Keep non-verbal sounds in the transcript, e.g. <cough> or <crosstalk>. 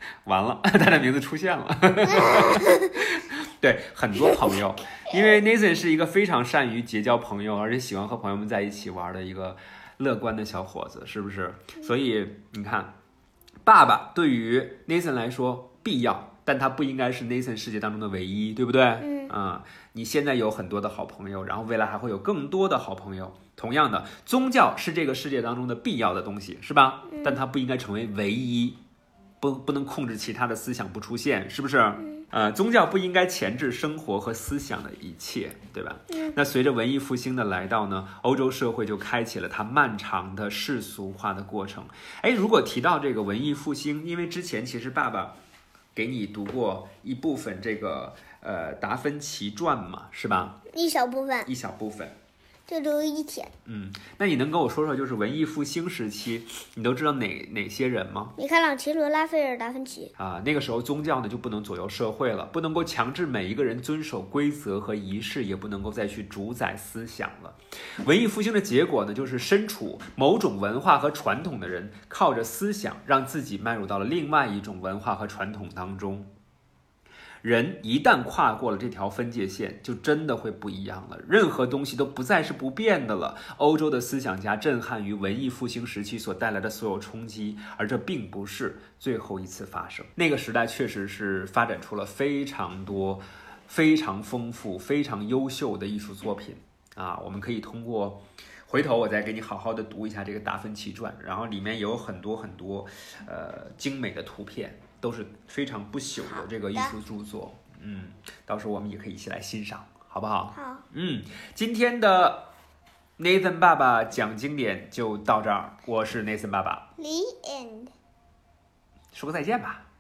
完了， <laughs> 他的名字出现了。 <laughs> 对，很多朋友，因为 Nathan 是一个非常善于结交朋友，而且喜欢和朋友们在一起玩的一个乐观的小伙子，是不是？所以你看，爸爸对于 Nathan 来说必要，但他不应该是 Nathan 世界当中的唯一，对不对？嗯啊、你现在有很多的好朋友，然后未来还会有更多的好朋友。同样的，宗教是这个世界当中的必要的东西，是吧？但它不应该成为唯一，不不能控制其他的思想不出现，是不是？呃，宗教不应该钳制生活和思想的一切，对吧？嗯那随着文艺复兴的来到呢，欧洲社会就开启了它漫长的世俗化的过程。哎，如果提到这个文艺复兴，因为之前其实爸爸给你读过一部分这个呃《达芬奇传》嘛，是吧？一小部分一小部分。就留一天。嗯，那你能跟我说说，就是文艺复兴时期，你都知道哪哪些人吗？米开朗基罗、拉斐尔、达芬奇。啊，那个时候宗教呢就不能左右社会了，不能够强制每一个人遵守规则和仪式，也不能够再去主宰思想了。文艺复兴的结果呢，就是身处某种文化和传统的人，靠着思想让自己迈入到了另外一种文化和传统当中。人一旦跨过了这条分界线，就真的会不一样了。任何东西都不再是不变的了。欧洲的思想家震撼于文艺复兴时期所带来的所有冲击，而这并不是最后一次发生。那个时代确实是发展出了非常多、非常丰富、非常优秀的艺术作品啊！我们可以通过。回头我再给你好好的读一下这个《达芬奇传》，然后里面有很多很多，呃，精美的图片，都是非常不朽的这个艺术著作。嗯，到时候我们也可以一起来欣赏，好好不好？好，嗯，今天的 Nathan 爸爸讲经典就到这儿，我是 Nathan 爸爸， The end，说个再见吧，